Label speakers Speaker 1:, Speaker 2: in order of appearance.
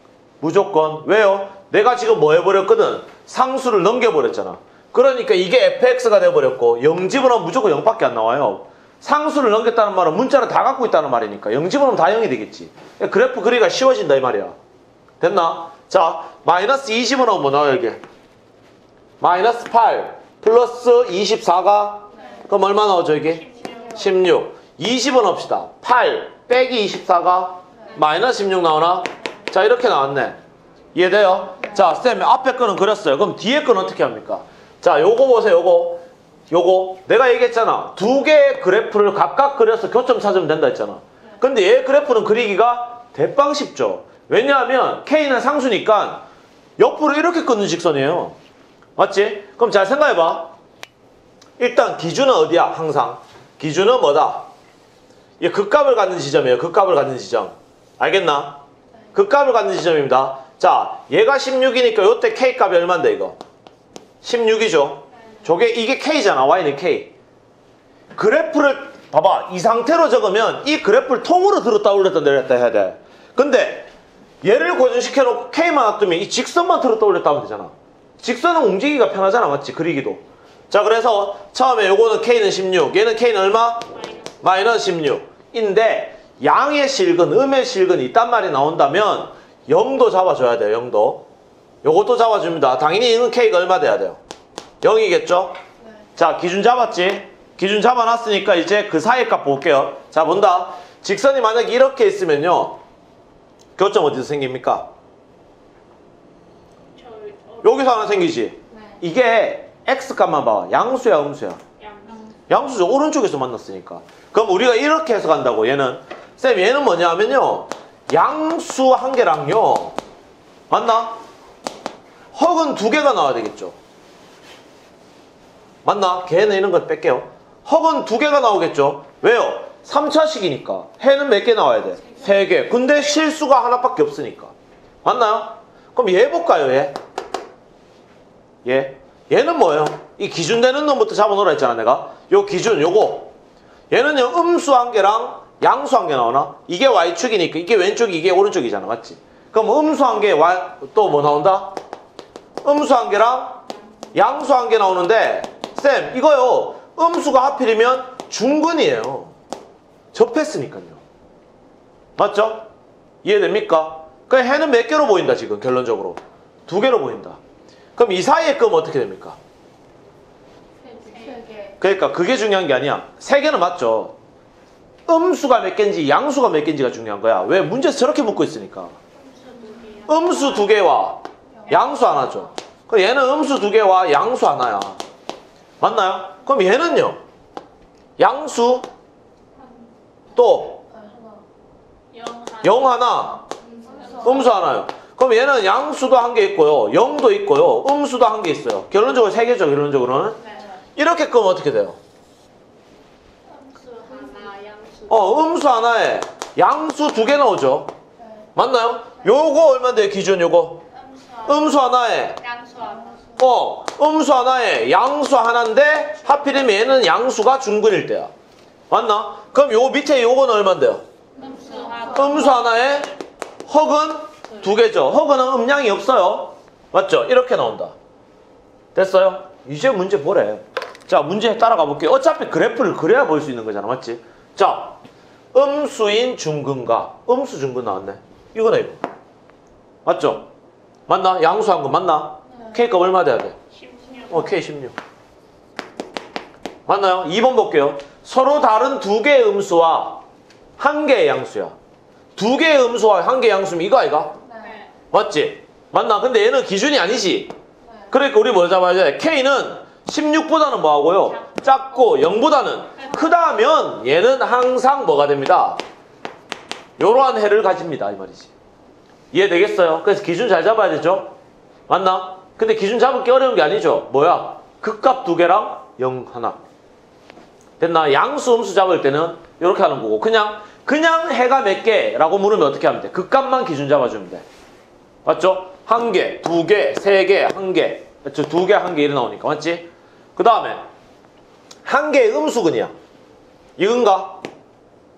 Speaker 1: 무조건. 왜요? 내가 지금 뭐 해버렸거든? 상수를 넘겨버렸잖아. 그러니까 이게 fx가 돼버렸고 0집으로는 무조건 0밖에 안 나와요. 상수를 넘겼다는 말은 문자를 다 갖고 있다는 말이니까 0집으로는 다 0이 되겠지. 그래프 그리기가 쉬워진다 이 말이야. 됐나? 자, 마이너스 20으로 뭐 나와요 이게? 마이너스 8 플러스 24가
Speaker 2: 네.
Speaker 1: 그럼 얼마 나오죠 이게? 16. 20은 합시다. 8 빼기 24가 마이너스 16 나오나? 자, 이렇게 나왔네. 이해돼요? 자, 쌤 앞에 거는 그렸어요. 그럼 뒤에 거는 어떻게 합니까? 자, 요거 보세요, 요거. 요거. 내가 얘기했잖아. 두 개의 그래프를 각각 그려서 교점 찾으면 된다 했잖아. 근데 얘 그래프는 그리기가 대빵 쉽죠. 왜냐하면 K는 상수니까 옆으로 이렇게 끊는 직선이에요. 맞지? 그럼 잘 생각해봐. 일단 기준은 어디야? 항상. 기준은 뭐다? 얘 극값을 갖는 지점이에요. 극값을 갖는 지점. 알겠나? 극값을 갖는 지점입니다. 자, 얘가 16이니까 요때 K값이 얼만데 이거? 16이죠. 저게 이게 K잖아. Y는 K. 그래프를 봐봐. 이 상태로 적으면 이 그래프를 통으로 들었다 올렸다 내렸다 해야 돼. 근데 얘를 고정시켜 놓고 K만 놔두면 이 직선만 들었다 올렸다 하면 되잖아. 직선은 움직이기가 편하잖아. 맞지? 그리기도. 자, 그래서 처음에 요거는 K는 16. 얘는 K는 얼마? 마이너스 16. 인데 양의 실근, 음의 실근이 있단 말이 나온다면 0도 잡아줘야 돼요. 0도. 요것도 잡아줍니다. 당연히 이는 K가 얼마 돼야 돼요? 0이겠죠?
Speaker 3: 네.
Speaker 1: 자, 기준 잡았지? 기준 잡아놨으니까 이제 그 사이 값 볼게요. 자, 본다. 직선이 만약에 이렇게 있으면요. 교점 어디서 생깁니까?
Speaker 2: 저 어,
Speaker 1: 여기서 하나 생기지?
Speaker 3: 네.
Speaker 1: 이게 X값만 봐. 양수야, 음수야?
Speaker 2: 양.
Speaker 1: 양수죠. 오른쪽에서 만났으니까. 그럼 우리가 이렇게 해서 간다고, 얘는. 쌤, 얘는 뭐냐 하면요. 양수 한 개랑요. 맞나? 헉은 두 개가 나와야 되겠죠. 맞나? 걔는 이런 거 뺄게요. 헉은 두 개가 나오겠죠. 왜요? 3차식이니까. 해는 몇 개 나와야 돼? 세 개. 근데 실수가 하나밖에 없으니까. 맞나요? 그럼 얘 볼까요, 얘? 얘. 얘는 뭐예요? 이 기준되는 놈부터 잡아놓으라 했잖아, 내가. 요 기준, 요거. 얘는요, 음수 한 개랑 양수 한 개 나오나? 이게 Y축이니까 이게 왼쪽이 이게 오른쪽이잖아, 맞지? 그럼 음수 한 개, 또 뭐 나온다? 음수 한 개랑 양수 한 개 나오는데, 쌤, 이거요, 음수가 하필이면 중근이에요. 접했으니까요. 맞죠? 이해됩니까? 그 해는 몇 개로 보인다, 지금, 결론적으로? 두 개로 보인다. 그럼 이 사이에 끄면 어떻게 됩니까? 그러니까 그게 중요한 게 아니야. 세 개는 맞죠. 음수가 몇 개인지 양수가 몇 개인지가 중요한 거야. 왜? 문제에서 저렇게 묻고 있으니까. 음수 두 개와 양수 하나죠. 그럼 얘는 음수 두 개와 양수 하나야. 맞나요? 그럼 얘는요. 양수 또
Speaker 3: 아, 하나.
Speaker 2: 영.
Speaker 1: 영 하나, 음수. 하나요. 그럼 얘는 양수도 한 개 있고요. 영도 있고요. 음수도 한 개 있어요. 결론적으로 세 개죠. 결론적으로는.
Speaker 2: 네.
Speaker 1: 이렇게 끄면 어떻게 돼요?
Speaker 2: 음수 하나 양수.
Speaker 1: 어, 음수 하나에 양수 두 개 나오죠.
Speaker 3: 네.
Speaker 1: 맞나요? 요거 얼마인데요, 기준 요거?
Speaker 2: 음수 하나.
Speaker 1: 음수 하나에,
Speaker 2: 양수 하나.
Speaker 1: 어, 음수 하나에 양수 하나인데, 하필이면 얘는 양수가 중근일 때야. 맞나? 그럼 요 밑에 요거는 얼마인데요?
Speaker 2: 음수 하나.
Speaker 1: 음수 하나에 헉은 두 개죠. 헉은 음량이 없어요. 맞죠? 이렇게 나온다. 됐어요? 이제 문제 보래. 자, 문제 따라가 볼게요. 어차피 그래프를 그려야 볼 수 있는 거잖아. 맞지? 자, 음수인 중근과 음수 중근 나왔네. 이거네, 이거. 맞죠? 맞나? 양수한 거 맞나?
Speaker 3: 네.
Speaker 1: K값 얼마 돼야 돼?
Speaker 2: 16.
Speaker 1: 어, K16. 맞나요? 2번 볼게요. 서로 다른 두 개의 음수와 한 개의 양수야. 두 개의 음수와 한 개의 양수면 이거 아이가?
Speaker 3: 네.
Speaker 1: 맞지? 맞나? 근데 얘는 기준이 아니지?
Speaker 3: 네.
Speaker 1: 그러니까 우리 뭐 잡아야 돼? K는 16보다는 뭐 하고요? 작고 0보다는 크다 하면 얘는 항상 뭐가 됩니다? 요러한 해를 가집니다. 이 말이지. 이해되겠어요? 그래서 기준 잘 잡아야 되죠? 맞나? 근데 기준 잡을게 어려운 게 아니죠? 뭐야? 극값 두 개랑 0 하나. 됐나? 양수, 음수 잡을 때는 이렇게 하는 거고 그냥 그냥 해가 몇 개라고 물으면 어떻게 하면 돼? 극값만 기준 잡아주면 돼. 맞죠? 한 개, 두 개, 세 개, 한 개. 맞죠? 두 개, 한 개 이래 나오니까. 맞지? 그 다음에 한 개의 음수근이야. 이건가?